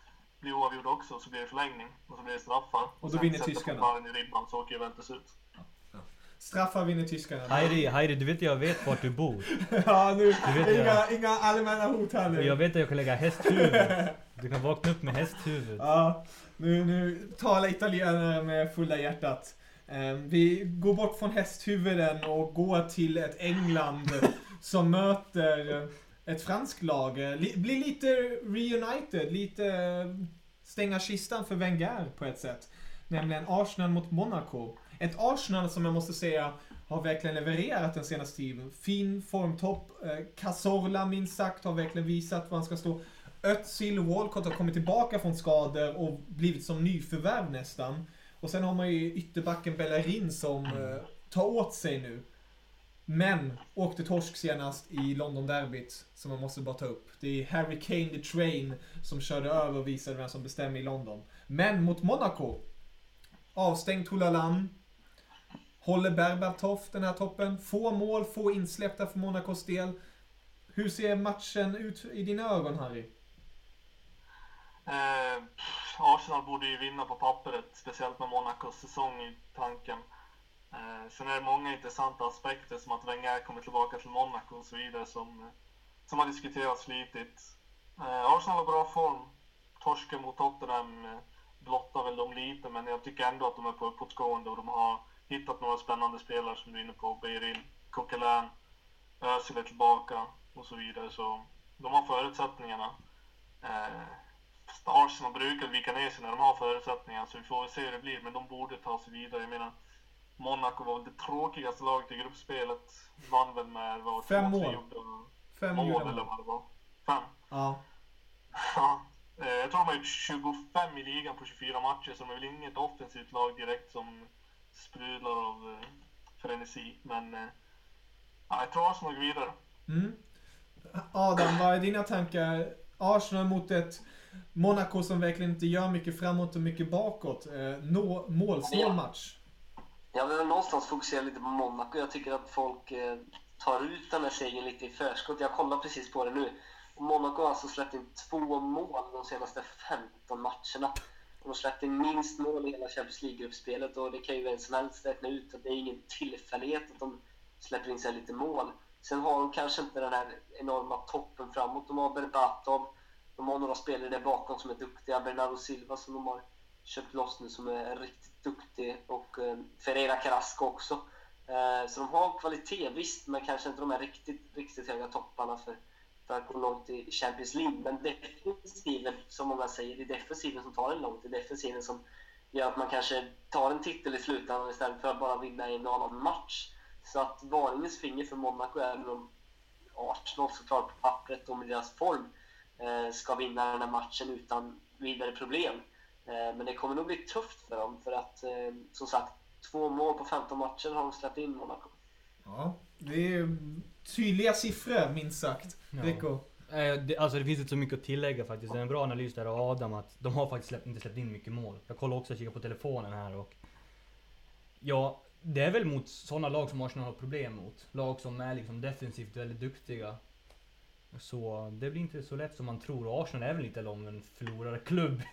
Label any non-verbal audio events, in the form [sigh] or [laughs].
blir oavgjord också, så blir det förlängning. Och så blir det straffar. då sen vinner sätter tyskarna. Pomparen i ribban så åker Juventus ut. Straffar vinner tyskarna. Heidi, Heidi, du vet jag vet vart du bor. [laughs] Ja, nu. Inga, jag. inga allmänna hot här nu. Jag vet att jag kan lägga hästhuvud. Du kan vakna upp med hästhuvud. Ja, nu, nu talar italienare med fulla hjärtat. Ehm, vi går bort från hästhuvuden och går till ett England [laughs] som möter ett franskt lag. Li, blir lite reunited, lite eh, stänga kistan för Wenger på ett sätt. Nämligen Arsenal mot Monaco. Ett Arsenal som jag måste säga har verkligen levererat den senaste tiden. Fin formtopp. Eh, Cazorla minst sagt har verkligen visat var han ska stå. Özil och Walcott har kommit tillbaka från skador och blivit som nyförvärv nästan. Och sen har man ju ytterbacken Bellerin som eh, tar åt sig nu. Men åkte torsk senast i London-derbyt, som man måste bara ta upp. Det är Harry Kane the Train som körde över och visade vem som bestämmer i London. Men mot Monaco, avstängd Toulalan håller Berbatov den här toppen, få mål, få insläppta för Monacos del. Hur ser matchen ut i dina ögon, Harry? Eh, Arsenal borde ju vinna på pappret, speciellt med Monacos säsong i tanken. Eh, sen är det många intressanta aspekter som att Wenger kommer tillbaka till Monaco och så vidare som, eh, som har diskuterats flitigt. Eh, Arsenal har bra form. Torsken mot Tottenham eh, blottar väl dem lite, men jag tycker ändå att de är på uppåtgående och de har hittat några spännande spelare som du är inne på. Beiril, Coquelin, Özil är tillbaka och så vidare. Så de har förutsättningarna. Eh, Arsenal brukar vika ner sig när de har förutsättningar, så vi får väl se hur det blir. Men de borde ta sig vidare. Jag menar, Monaco var väl det tråkigaste laget i gruppspelet. Vann väl med vad, Fem två, mål. Fem mål eller vad det var. Fem. Ja. [laughs] Ja. Eh, Jag tror de har gjort 25 i ligan på 24 matcher, så de är väl inget offensivt lag direkt som sprudlar av eh, frenesi. Men eh, ja, jag tror Arsenal går vidare. Mm. Adam, vad är dina tankar? Arsenal mot ett Monaco som verkligen inte gör mycket framåt och mycket bakåt. Eh, nå, målsnål match. Jag vill någonstans fokusera lite på Monaco. Jag tycker att folk eh, tar ut den här segern lite i förskott. Jag kollar precis på det nu. Monaco har alltså släppt in två mål de senaste 15 matcherna. De de släppte in minst mål i hela Champions League-gruppspelet och det kan ju vem som helst räkna ut att det är ingen tillfällighet att de släpper in sig lite mål. Sen har de kanske inte den här enorma toppen framåt. De har Berbatov, de har några spelare där bakom som är duktiga. Bernardo Silva som de har köpt loss nu som är riktigt duktig och eh, Ferreira Carrasco också. Eh, så de har kvalitet, visst, men kanske inte de här riktigt, riktigt höga topparna för, för att gå långt i Champions League. Men defensiven, som många säger, det är defensiven som tar en långt. Det är defensiven som gör att man kanske tar en titel i slutändan istället för att bara vinna en annan match. Så att varningens finger för Monaco även om Arsenal såklart på pappret och med deras form eh, ska vinna den här matchen utan vidare problem. Eh, Men det kommer nog bli tufft för dem för att eh, som sagt två mål på 15 matcher har de släppt in Monaco. Ja, det är tydliga siffror minst sagt. Ja. Rico. Eh, det, alltså det finns inte så mycket att tillägga faktiskt. Det är en bra analys där av Adam att de har faktiskt släppt, inte släppt in mycket mål. Jag kollar också och kikar på telefonen här och... Ja, det är väl mot sådana lag som Arsenal har problem mot. Lag som är liksom defensivt väldigt duktiga. Så det blir inte så lätt som man tror. Och Arsenal är väl inte någon en förlorarklubb